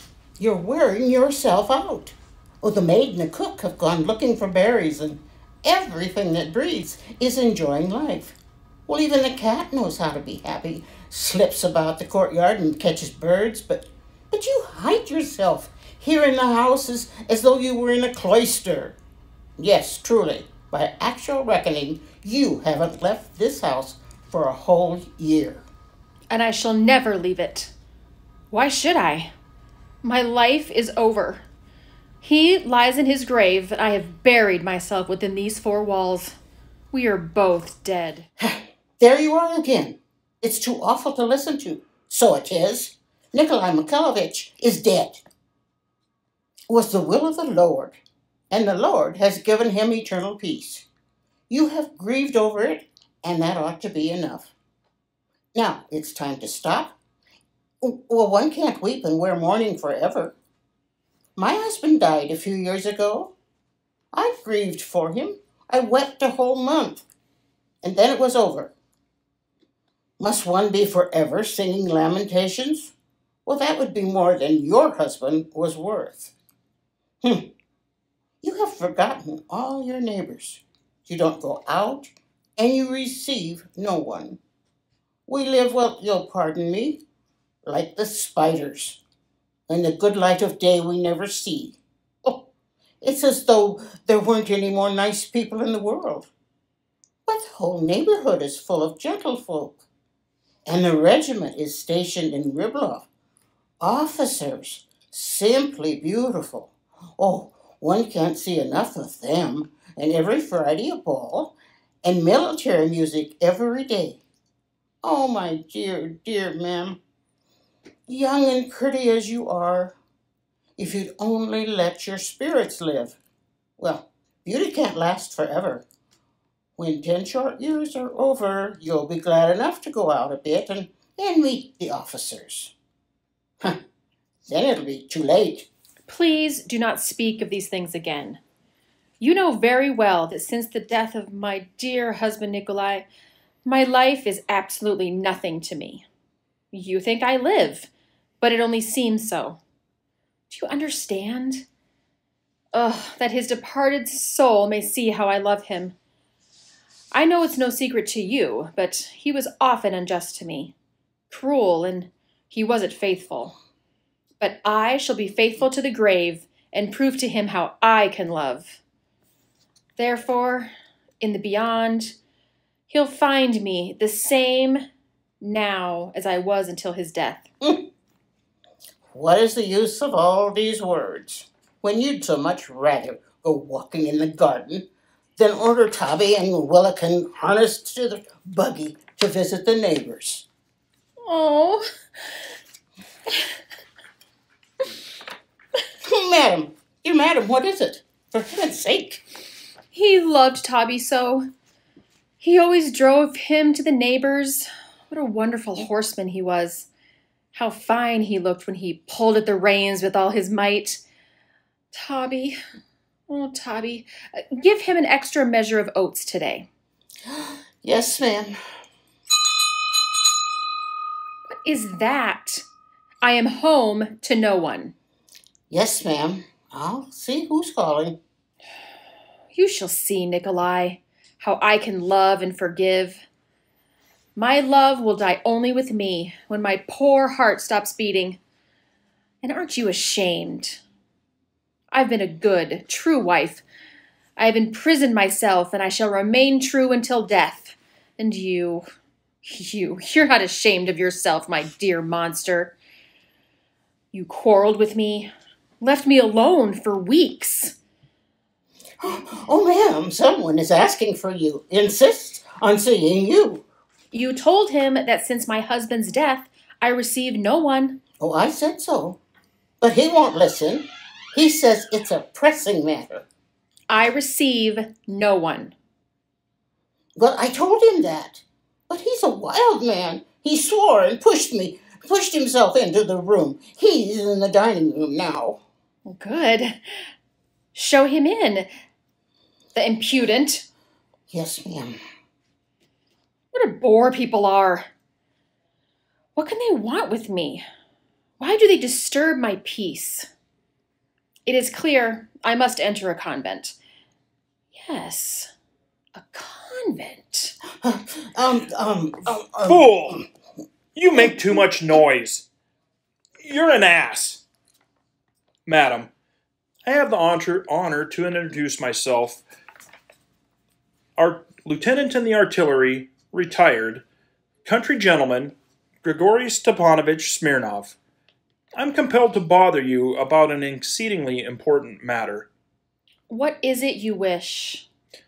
You're wearing yourself out. Oh, the maid and the cook have gone looking for berries, and everything that breathes is enjoying life. Well, even the cat knows how to be happy, slips about the courtyard and catches birds, but but you hide yourself here in the house as, as though you were in a cloister. Yes, truly, by actual reckoning, you haven't left this house for a whole year. And I shall never leave it. Why should I? My life is over. He lies in his grave, and I have buried myself within these four walls. We are both dead. there you are again. It's too awful to listen to. So it is. Nikolai Mikhailovich is dead. It was the will of the Lord, and the Lord has given him eternal peace. You have grieved over it, and that ought to be enough. Now it's time to stop. Well, one can't weep and wear mourning forever. My husband died a few years ago. I grieved for him. I wept a whole month, and then it was over. Must one be forever singing lamentations? Well, that would be more than your husband was worth. Hmm. You have forgotten all your neighbors. You don't go out, and you receive no one. We live, well, you'll pardon me, like the spiders. In the good light of day we never see. Oh, it's as though there weren't any more nice people in the world. But the whole neighborhood is full of gentlefolk. And the regiment is stationed in Ryblov. Officers, simply beautiful. Oh, one can't see enough of them. And every Friday a ball, and military music every day. Oh, my dear, dear ma'am, young and pretty as you are, if you'd only let your spirits live. Well, beauty can't last forever. When ten short years are over, you'll be glad enough to go out a bit and, and meet the officers. Huh. Then it'll be too late. Please do not speak of these things again. You know very well that since the death of my dear husband Nikolai, my life is absolutely nothing to me. You think I live, but it only seems so. Do you understand? Ugh, that his departed soul may see how I love him. I know it's no secret to you, but he was often unjust to me, cruel, and he wasn't faithful. But I shall be faithful to the grave and prove to him how I can love. Therefore, in the beyond, he'll find me the same now as I was until his death. what is the use of all these words when you'd so much rather go walking in the garden than order Tabby and Willikin harnessed to the buggy to visit the neighbors? Oh. madam, dear madam, what is it? For heaven's sake. He loved Tabby so. He always drove him to the neighbors. What a wonderful horseman he was. How fine he looked when he pulled at the reins with all his might. Tabby, oh, Tabby, uh, give him an extra measure of oats today. Yes, ma'am. What is that? I am home to no one. Yes, ma'am. I'll see who's calling. You shall see, Nikolai, how I can love and forgive. My love will die only with me when my poor heart stops beating. And aren't you ashamed? I've been a good, true wife. I have imprisoned myself, and I shall remain true until death. And you, you, you're not ashamed of yourself, my dear monster. You quarreled with me, left me alone for weeks. Oh, ma'am, someone is asking for you. Insists on seeing you. You told him that since my husband's death, I receive no one. Oh, I said so. But he won't listen. He says it's a pressing matter. I receive no one. Well, I told him that. But he's a wild man. He swore and pushed me, pushed himself into the room. He's in the dining room now. Good. Show him in. The impudent. Yes, ma'am. What a bore people are. What can they want with me? Why do they disturb my peace? It is clear I must enter a convent. Yes, a convent. Um, um, um, um, Fool! You make too much noise. You're an ass. Madam, I have the honor, honor to introduce myself. Our lieutenant in the artillery, retired, country gentleman, Grigory Stepanovich Smirnov. I'm compelled to bother you about an exceedingly important matter. What is it you wish?